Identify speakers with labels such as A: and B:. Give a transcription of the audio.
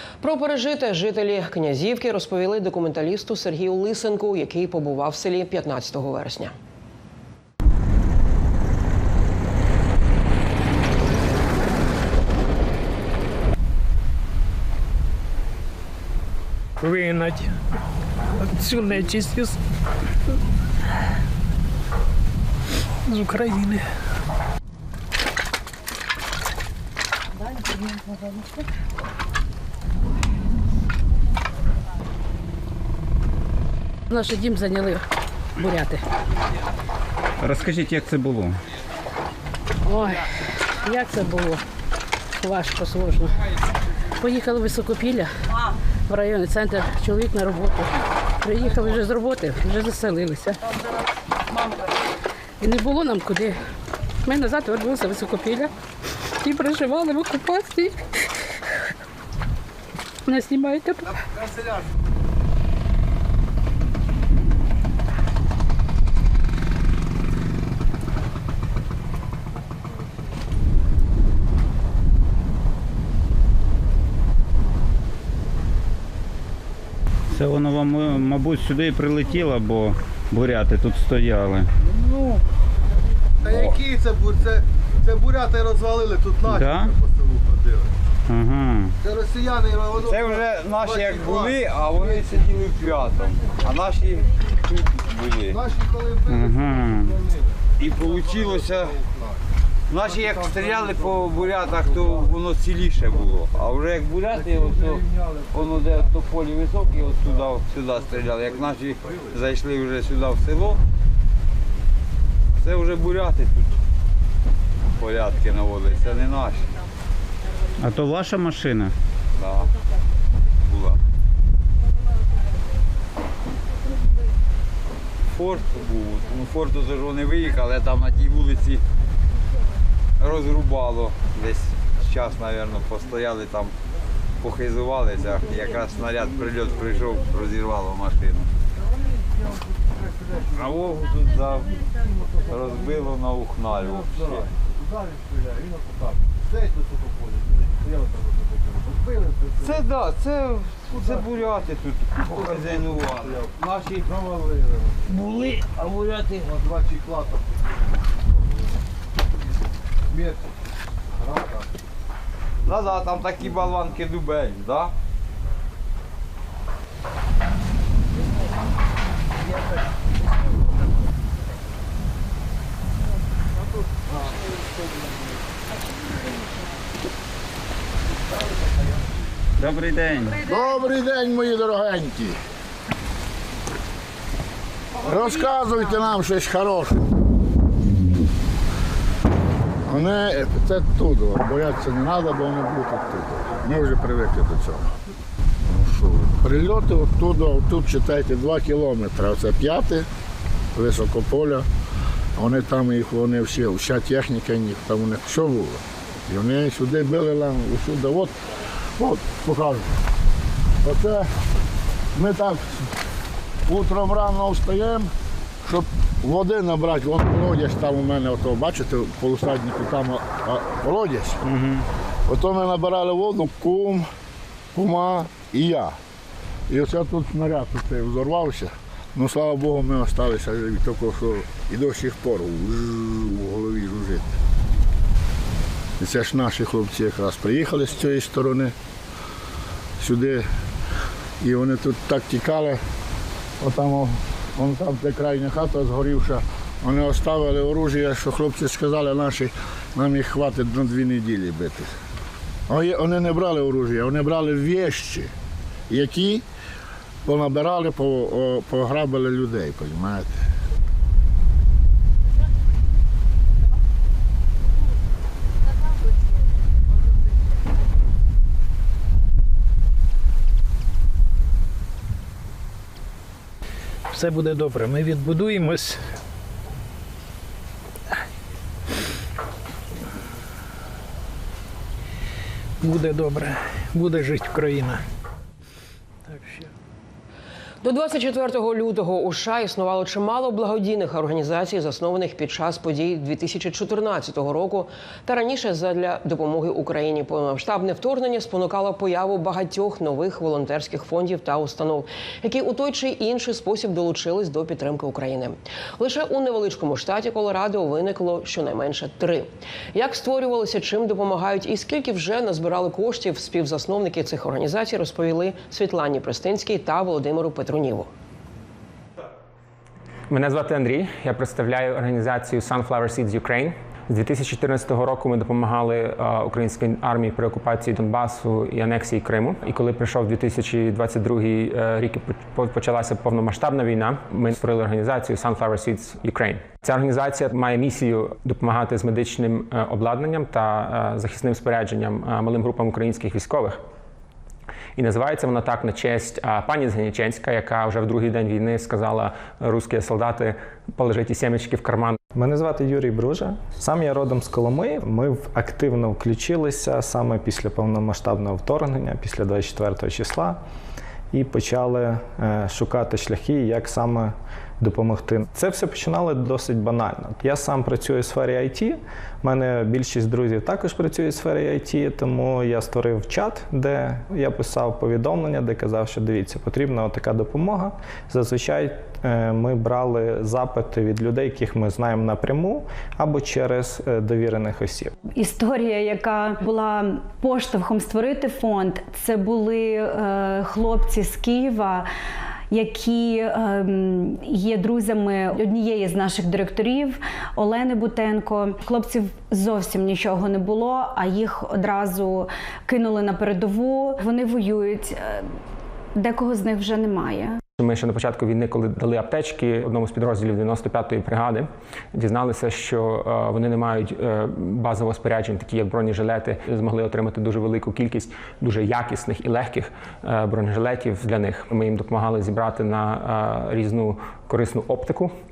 A: Про пережите жителі Князівки розповіли документалісту Сергію Лисенку, який побував в селі 15 вересня.
B: Вигнати цю нечисть із, з України.
C: Наш дім зайняли буряти.
D: Розкажіть, як це було?
C: Ой, як це було? Важко, сложно. Поїхали в Високопілля в районний центр, чоловік на роботу. Приїхали вже з роботи, вже заселилися. І не було нам куди. Ми назад вернулися в Високопілля і проживали в окупації. Не знімайте.
D: Це воно вам, е, мабуть, сюди і прилетіло, бо буряти тут стояли.
E: Ну, та які це бур? Це, це буряти розвалили, тут наші
D: Да?
E: по селу ходили.
D: Ага.
E: Це росіяни воно.
F: Це вже наші як були, а вони сиділи в п'ятому. А наші тут були.
E: Наші коли
D: Ага.
F: І вийшло, наші як стріляли по бурятах, то воно ціліше було. А вже як буряти, то, воно де то полі високе, от туди, сюди стріляли. Як наші зайшли вже сюди в село, це вже буряти тут порядки наводять, це не наші.
D: А то ваша машина?
F: Да. Була. Форт був. Ну, форту вони виїхали, там на тій вулиці розрубало. Десь час, мабуть, постояли там, похизувалися. Якраз снаряд прильот прийшов, розірвало машину. А вогу тут за... розбило на ухналь взагалі.
E: Це.
F: Це да, це, це буряти тут похазяйнували. Наші
E: Провалили.
F: були, а буряти
E: На два чехла там. Смерть.
F: Да, да, там такі болванки дубель, да?
D: Добрий день.
G: Добрий день, мої дорогенькі. Розказуйте нам щось хороше. Вони це тут, бояться не треба, бо вони будуть тут. Ми вже привикли до цього. Ну. Прильоти оттуда, тут читайте 2 кілометри. Оце п'яте, високополя. Вони там їх, вони всі, вся техніка, їх, там у них все було. І вони сюди били нам усюди. От, от, покажу. Оце ми так утром рано встаємо, щоб води набрати. Вон колодязь там у мене, ото, бачите, полусаднику там колодязь. Ото ми набирали воду, кум, кума і я. І оце тут снаряд цей взорвався. Ну, слава Богу, ми залишилися живі, тільки що і до сих пор в голові жужить. І це ж наші хлопці якраз приїхали з цієї сторони сюди. І вони тут так тікали. Отам, вон там де крайня хата згорівша. Вони оставили оружие, що хлопці сказали наші, нам їх хватить на дві неділі бити. Вони не брали оружие, вони брали віщі, які понабирали, пограбили людей, розумієте?
B: Все буде добре. Ми відбудуємось. Буде добре. Буде жити Україна.
A: До 24 лютого у США існувало чимало благодійних організацій, заснованих під час подій 2014 року. Та раніше задля допомоги Україні повномасштабне вторгнення спонукало появу багатьох нових волонтерських фондів та установ, які у той чи інший спосіб долучились до підтримки України. Лише у невеличкому штаті Колорадо виникло щонайменше три. Як створювалися, чим допомагають і скільки вже назбирали коштів співзасновники цих організацій, розповіли Світлані Пристинській та Володимиру Петруніву.
H: Мене звати Андрій. Я представляю організацію Sunflower Seeds Ukraine. З 2014 року ми допомагали е, українській армії при окупації Донбасу і анексії Криму. І коли прийшов 2022 е, рік, і почалася повномасштабна війна. Ми створили організацію Sunflower Seeds Ukraine. Ця організація має місію допомагати з медичним е, обладнанням та захисним спорядженням малим групам українських військових. І називається вона так на честь пані Зганіченська, яка вже в другий день війни сказала русські солдати положити сімечки в карман.
I: Мене звати Юрій Бружа. Сам я родом з Коломи. Ми активно включилися саме після повномасштабного вторгнення, після 24 числа, і почали е, шукати шляхи, як саме допомогти. Це все починало досить банально. Я сам працюю у сфері IT. У мене більшість друзів також працює у сфері IT, тому я створив чат, де я писав повідомлення, де казав, що дивіться, потрібна така допомога. Зазвичай е, ми брали запити від людей, яких ми знаємо напряму, або через е, довірених осіб.
J: Історія, яка була поштовхом створити фонд, це були е, хлопці з Києва. Які ем, є друзями однієї з наших директорів Олени Бутенко. Хлопців зовсім нічого не було, а їх одразу кинули на передову. Вони воюють. Е, Декого з них вже немає.
H: Ми ще на початку війни, коли дали аптечки одному з підрозділів 95-ї бригади, дізналися, що е, вони не мають е, базового спорядження, такі як бронежилети, змогли отримати дуже велику кількість дуже якісних і легких е, бронежилетів для них. Ми їм допомагали зібрати на різну корисну оптику,